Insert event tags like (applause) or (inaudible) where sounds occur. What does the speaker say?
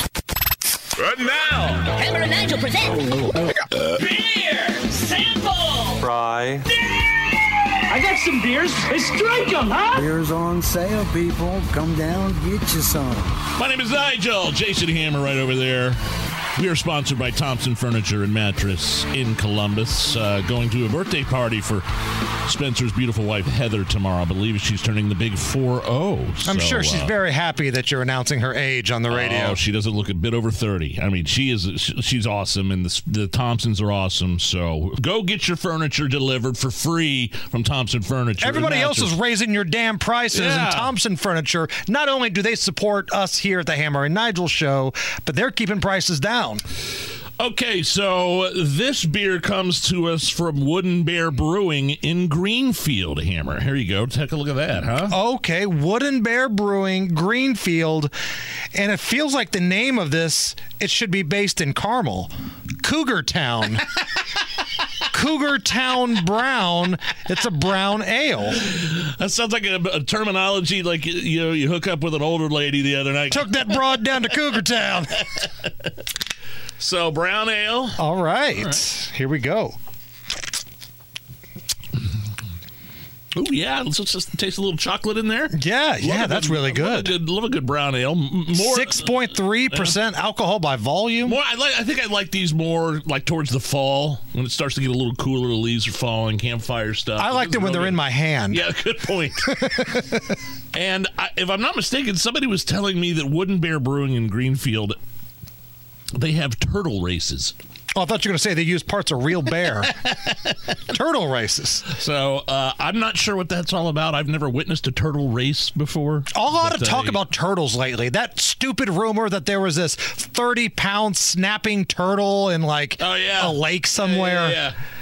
Right now, Kramer and Nigel present beer sample. Fry. I got some beers. Hey, strike 'em, huh? Beer's on sale, people. Come down, get you some. My name is Nigel. Jason Hammer, right over there. We are sponsored by Thompson Furniture and Mattress in Columbus. Uh, going to a birthday party for Spencer's beautiful wife Heather tomorrow. I believe she's turning the big oh, 4 0. I'm sure she's very happy that you're announcing her age on the radio. uh, Oh, she doesn't look a bit over 30. I mean, she is sh- she's awesome and the, the Thompsons are awesome. So go get your furniture delivered for free from Thompson Furniture. and Everybody else Mattress. is raising your damn prices, Yeah. and Thompson Furniture. Not only do they support us here at the Hammer and Nigel Show, but they're keeping prices down. Okay, so this beer comes to us from Wooden Bear Brewing in Greenfield, Hammer. Here you go. Take a look at that, huh? Okay, Wooden Bear Brewing, Greenfield, and it feels like the name of this. It should be based in Carmel, Cougar Town. (laughs) Cougar Town Brown. It's a brown ale. Oh. That sounds like a, a terminology like you know you hook up with an older lady the other night. Took that broad down to Cougar Town. So brown ale. All right. Here we go. Oh yeah, let's let's just taste a little chocolate in there. Yeah, yeah, that's really Love a good. good, love a good brown ale. M- More 6.3% alcohol by volume. More, I like. I think I like these more like towards the fall when it starts to get a little cooler. The leaves are falling, campfire stuff. I liked it when they're in my hand. Yeah, good point. and I, if I'm not mistaken, somebody was telling me that Wooden Bear Brewing in Greenfield, they have turtle races. Oh, I thought you were going to say they use parts of (laughs) real bear. Turtle races. So uh, I'm not sure what that's all about. I've never witnessed a turtle race before. A lot But uh, of talk they- about turtles lately. That stupid rumor that there was this 30 pound snapping turtle in like Oh, yeah. a lake Yeah, somewhere. yeah, yeah.